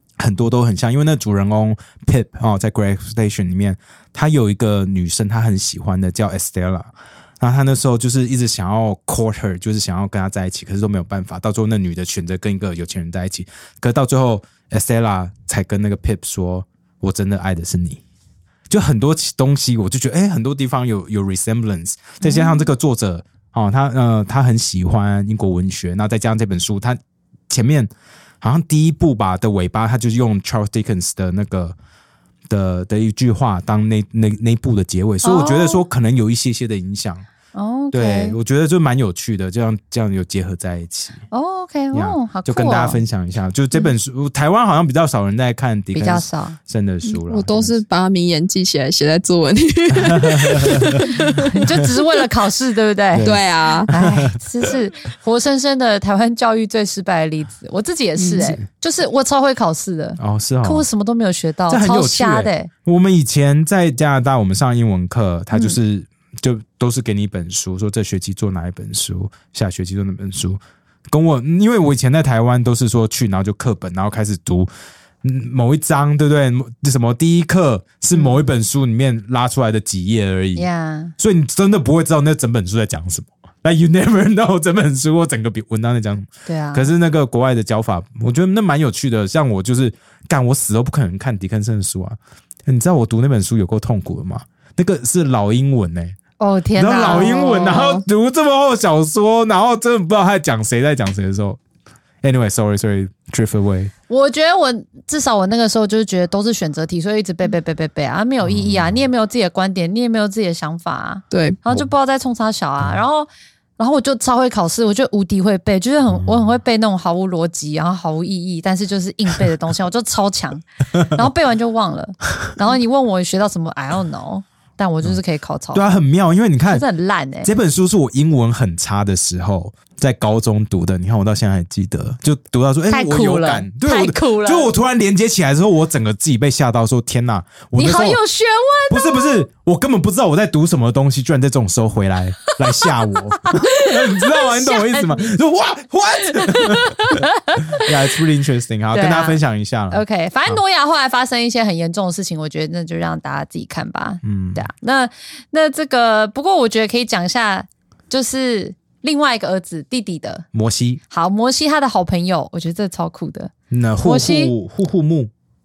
很多都很像。因为那主人公 Pip 哦，在 Great Station 里面，他有一个女生，他很喜欢的叫 Estella。然后他那时候就是一直想要 court her，就是想要跟她在一起，可是都没有办法。到最后，那女的选择跟一个有钱人在一起，可是到最后，Estella 才跟那个 Pip 说：“我真的爱的是你。”就很多东西，我就觉得，哎、很多地方有有 resemblance，再加上这个作者哦，他呃，他很喜欢英国文学，那再加上这本书，他前面好像第一部吧的尾巴，他就是用 Charles Dickens 的那个的的一句话当那那那部的结尾，所以我觉得说可能有一些些的影响，哦，对我觉得就蛮有趣的，这样这样有结合在一起，哦，OK，这样哦，好酷哦，嗯就跟大家分享一下，就这本书，台湾好像比较少人在看狄比较嗯更斯少。 森的书了，我都是把名言记起来，写在作文里。你就只是为了考试，对不对？ 对啊， 哎，这是活生生的台湾教育最失败的例子。我自己也是、哎、就是我超会考试的，嗯哦，是哦，可我什么都没有学到，这很超有趣瞎的、欸哎我们以前在加拿大，我们上英文课，嗯他就是、就都是给你一本书，说这学期做哪一本书，下学期做哪本书。跟我，因为我以前在台湾都是说去，然后就课本，然后开始读。嗯，某一章对不对？某什么第一课是某一本书里面拉出来的几页而嗯已，呀、所以你真的不会知道那整本书在讲什么。那 you never know 整本书或整个比文章在讲什么。对啊。可是那个国外的教法，我觉得那蛮有趣的。像我就是干，我死都不可能看狄更森的书啊！你知道我读那本书有够痛苦的吗？那个是老英文呢、哦你天知道哪，老英文，啊哦然后读这么厚小说，然后真的不知道他在讲谁在讲谁的时候， Anyway，sorry，sorry，drift away。 我觉得我至少我那个时候就是觉得都是选择题，所以一直背背背背背啊，没有意义哦啊，你也没有自己的观点，你也没有自己的想法啊，对，然后就不知道在冲啥小啊，然后然后我就超会考试，我就无敌会背，就是很我很会背那种毫无逻辑，然后毫无意义，但是就是硬背的东西，我就超 强，然后背完就忘了，然后你问我学到什么，I don't know，但我就是可以考超，对啊，很妙，因为你看真的很烂哎、这本书是我英文很差的时候在高中读的，你看我到现在还记得，就读到说，哎、太我苦有了感，，对，太我的苦了，就我突然连接起来之后，我整个自己被吓到说天哪！我你那时好候有学问。不是不是，我根本不知道我在读什么东西，居然在这种时候回来 来吓我，你知道吗？你懂我意思吗？就哇 what？yeah, it's really interesting。好，对啊跟大家分享一下了。 OK，反正挪亚后来发生一些很严重的事情，我觉得那就让大家自己看吧。嗯对啊，那那这个不过我觉得可以讲一下，就是另外一个儿子弟弟的。摩西，好，摩西他的好朋友，我觉得这超酷的，那户摩西户户户木，